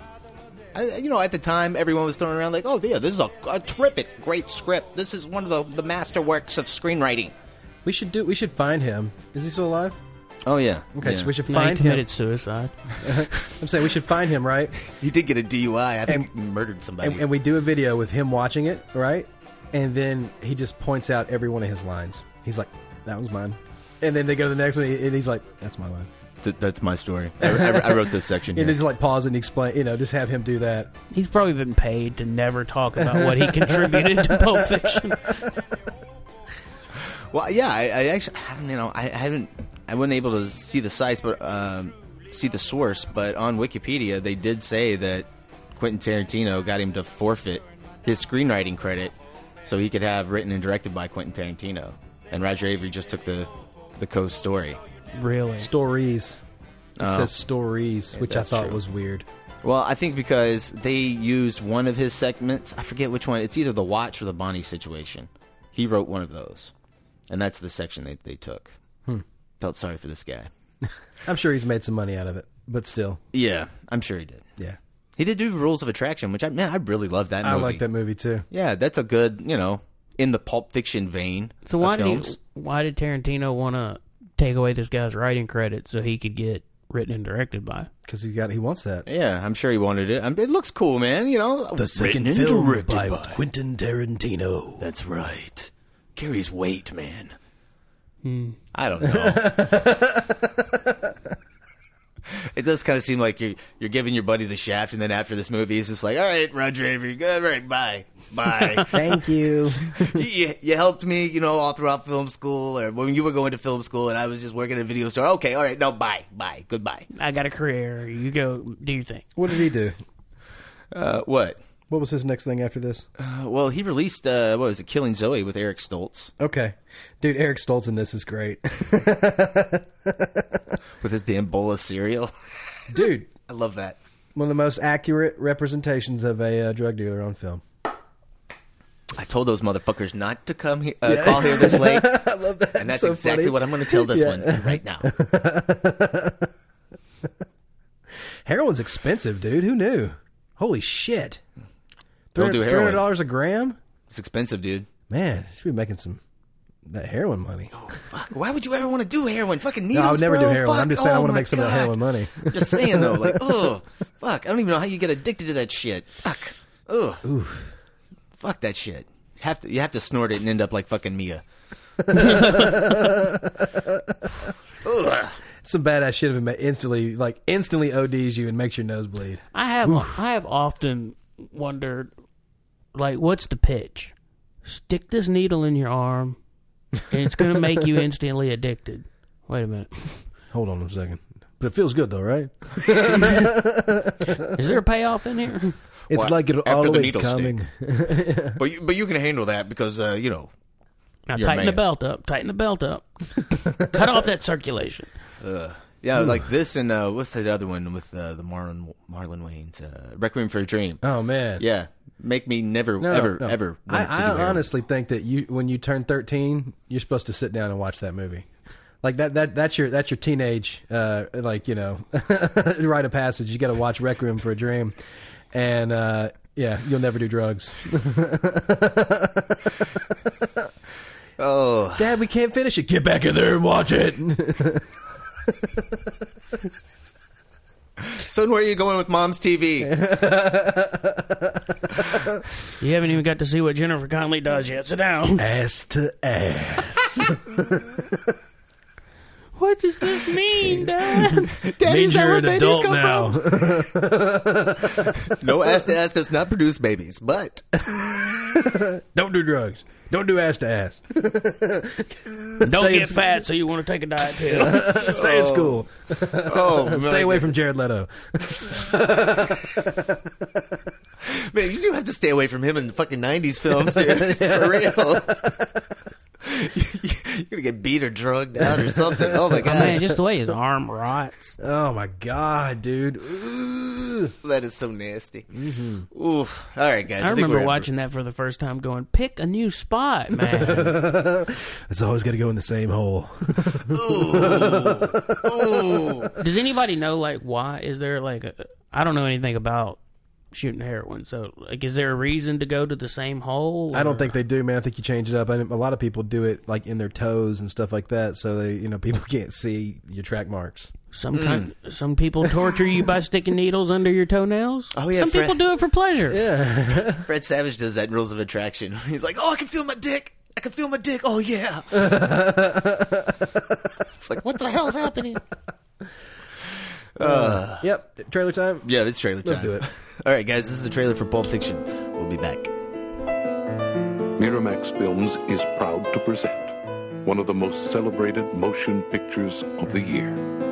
I, you know, at the time everyone was throwing around like, "Oh yeah, this is a, a terrific, great script. This is one of the the masterworks of screenwriting." We should do. We should find him. Is he still alive? Oh yeah. Okay, so we should No, he find him. committed suicide. I'm saying we should find him, right? He did get a DUI. I think And- he murdered somebody. And, and we do a video with him watching it, right? And then he just points out every one of his lines. He's like, "That was mine." And then they go to the next one, and he's like, "That's my line." Th- that's my story. I, I- I wrote this section And just like pause and explain, you know, just have him do that. He's probably been paid to never talk about what he contributed to Pulp Fiction. Well, yeah, I, I actually, I don't, you know, I haven't, I wasn't able to see the sites, but um, see the source. But on Wikipedia, they did say that Quentin Tarantino got him to forfeit his screenwriting credit so he could have written and directed by Quentin Tarantino, and Roger Avery just took the the co-story. Really? Stories. It says stories, which I Oh. that's thought true. was weird. Well, I think because they used one of his segments. I forget which one. It's either the watch or the Bonnie situation. He wrote one of those, and that's the section they they took. Felt sorry for this guy. I'm sure he's made some money out of it, but still, Yeah, I'm sure he did. yeah, He did do Rules of Attraction, which I man, I really love that. I movie. like that movie too. Yeah, that's a good you know in the Pulp Fiction vein. So why of did he, films. why did Tarantino want to take away this guy's writing credit so he could get written and directed by? Because he got he wants that. Yeah, I'm sure he wanted it. I mean, it looks cool, man. You know, The second Written and film directed by, Quentin Tarantino. That's right. Carries weight, man. Hmm. I don't know. it does kind of seem like you're you're giving your buddy the shaft, and then after this movie, he's just like, "All right, Roger Avery, good, all right, bye, bye." Thank you. you, you, you helped me, you know, all throughout film school, or when you were going to film school, and I was just working at a video store. Okay, all right, no, bye, bye, goodbye. I got a career. You go do your thing. what did he do? Uh, what? What was his next thing after this? Uh, well, he released uh, what was it, Killing Zoe with Eric Stoltz Okay, dude, Eric Stoltz in this is great, with his damn bowl of cereal. dude. I love that. One of the most accurate representations of a uh, drug dealer on film. I told those motherfuckers not to come here, uh, call here this late, I love that. and that's So exactly funny. what I'm going to tell this Yeah. one right now. Heroin's expensive, dude. Who knew? Holy shit! Don't do heroin. dollars a gram. It's expensive, dude. Man, should be making some that heroin money. Fuck, why would you ever want to do heroin? Fucking no, needles, I would never bro. do heroin. Fuck. I'm just saying oh I want to my make some of that God. heroin money. I'm just saying though, like, oh, fuck, I don't even know how you get addicted to that shit. Fuck, oh, fuck that shit. Have to, you have to snort it and end up like fucking Mia. Ugh. Some badass shit of him that instantly, like instantly ODs you and makes your nose bleed. I have I have often wondered, like, what's the pitch? Stick this needle in your arm, and it's going to make you instantly addicted. Wait a minute. Hold on a second. But it feels good though, right? Is there a payoff in here? It's Well, like it'll after the always needle stick. coming. but you, but you can handle that because uh, you know. Now you're a tighten the man. belt up. Tighten the belt up. Cut off that circulation. Ugh. yeah, like this and uh, what's that other one with uh, the Marlon Marlon Wayne's uh, Requiem for a Dream? Oh man. Yeah, make me never No, ever no. ever. I, want to do I heroin. honestly think that you, when you turn thirteen, you're supposed to sit down and watch that movie. Like that, that that's your that's your teenage, uh, like you know, rite of passage. You got to watch Requiem for a Dream, and uh, yeah, you'll never do drugs. Oh, Dad, we can't finish it. Get back in there and watch it. son, where are you going with mom's TV? You haven't even got to see what Jennifer Connelly does yet. Sit down. ass to ass. What does this mean, Dad? Daddy's Means you're an adult now. no, ass to ass does not produce babies, but Don't do drugs. Don't do ass to ass. Don't Stay in get sc- fat, so you want to take a diet pill. Stay in school. oh, Stay away from Jared Leto. Man, you do have to stay away from him in fucking nineties films, dude. For real. You're gonna get beat or drugged out or something. Oh my god, Man, just the way his arm rots. Oh my god, dude. Ooh. that is so nasty. Oof. All right, guys. I think remember we're- watching that for the first time, going, "Pick a new spot, man." It's always got to go in the same hole. Does anybody know like why? Is there like a, I don't know anything about shooting heroin, so like, is there a reason to go to the same hole? I or- don't think they do, man. I think you change it up. I, a lot of people do it like in their toes and stuff like that, so they, you know, people can't see your track marks. some kind, some people torture you by sticking needles under your toenails. Oh, yeah, some Fred- people do it for pleasure. Fred Savage does that in Rules of Attraction. He's like, "Oh, I can feel my dick. I can feel my dick. Oh yeah." it's like, what the hell's happening? Yep, trailer time. Yeah, it's trailer time. Let's do it. All right, guys. This is a trailer for Pulp Fiction. We'll be back. Miramax Films is proud to present one of the most celebrated motion pictures of the year.